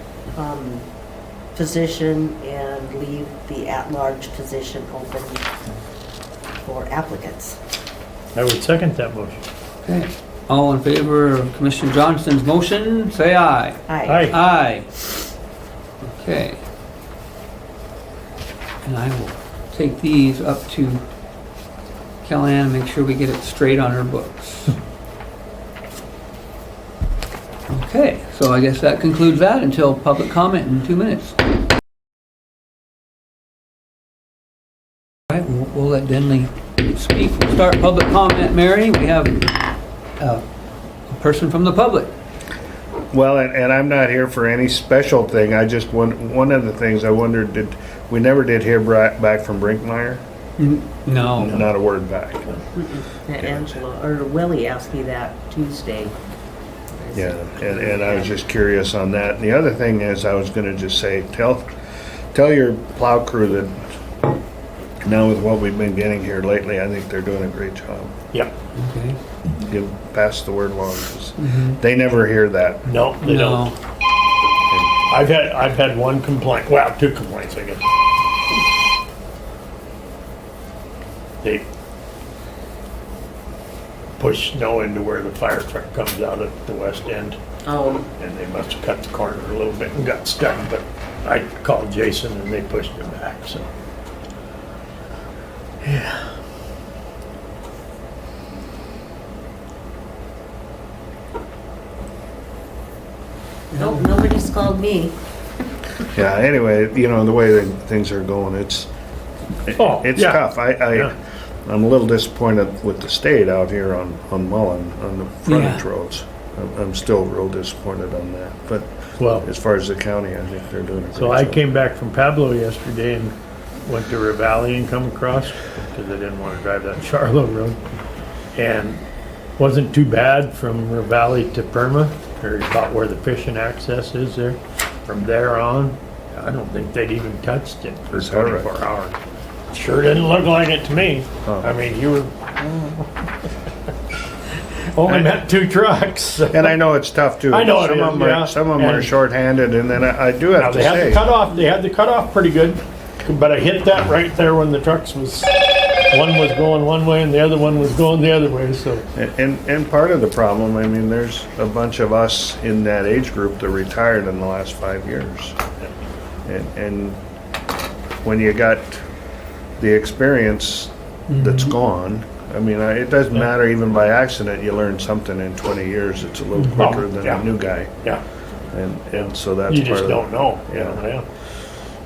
um, position and leave the at-large position open for applicants. I would second that motion. Okay. All in favor of Commissioner Johnston's motion, say aye. Aye. Aye. Aye. Okay. And I will take these up to Kellyanne and make sure we get it straight on her books. Okay, so I guess that concludes that until public comment in two minutes. All right, we'll we'll let Denley speak. We'll start public comment, Mary. We have uh, a person from the public. Well, and, and I'm not here for any special thing. I just one one of the things I wondered did we never did hear bri- back from Brinkmeyer? No. Not a word back. Angela, or Willie asked me that Tuesday. I Yeah, said, and, and I was just curious on that. And the other thing is, I was going to just say, tell tell your plow crew that now with what we've been getting here lately, I think they're doing a great job. Yep. Okay. Give pass the word along 'cause they never hear that. No, they don't. I've had, I've had one complaint, well, two complaints, I guess. They push snow into where the fire truck comes out at the west end, Oh, and they must have cut the corner a little bit and got stuck, but I called Jason and they pushed it back, so. nope, nobody's called me. Yeah. Anyway, you know the way that things are going, it's Oh, It's yeah. tough. I, I Yeah. I'm a little disappointed with the state out here on on Mullen on the frontage Yeah. roads. I'm, I'm still real disappointed on that. But Well- as far as the county, I think they're doing a great So I job. came back from Pablo yesterday and went to Ravalli and come across because I didn't want to drive that Charlo road. And wasn't too bad from Ravalli to Perma, or about where the fishing access is there. From there on, I don't think they'd even touched it for Is that right? twenty-four hours. Sure didn't look like it to me. Huh. I mean, you were. Only met two trucks. And I know it's tough too. I know it some is, of them are yeah. some of them are And- shorthanded, and then I, I do have Now, to they had say the cutoff, they had the cutoff pretty good, but I hit that right there when the trucks was, one was going one way and the other one was going the other way, so. And, and and part of the problem, I mean, there's a bunch of us in that age group that retired in the last five years. And, and when you got the experience that's Mm-hmm. gone, I mean, I- it doesn't matter, even by accident, you learn something in twenty years, it's a little Well, quicker than Mm-hmm. Oh, yeah. a new guy. Yeah, And, and so that's you part just of don't it. know, you Yeah. know, yeah.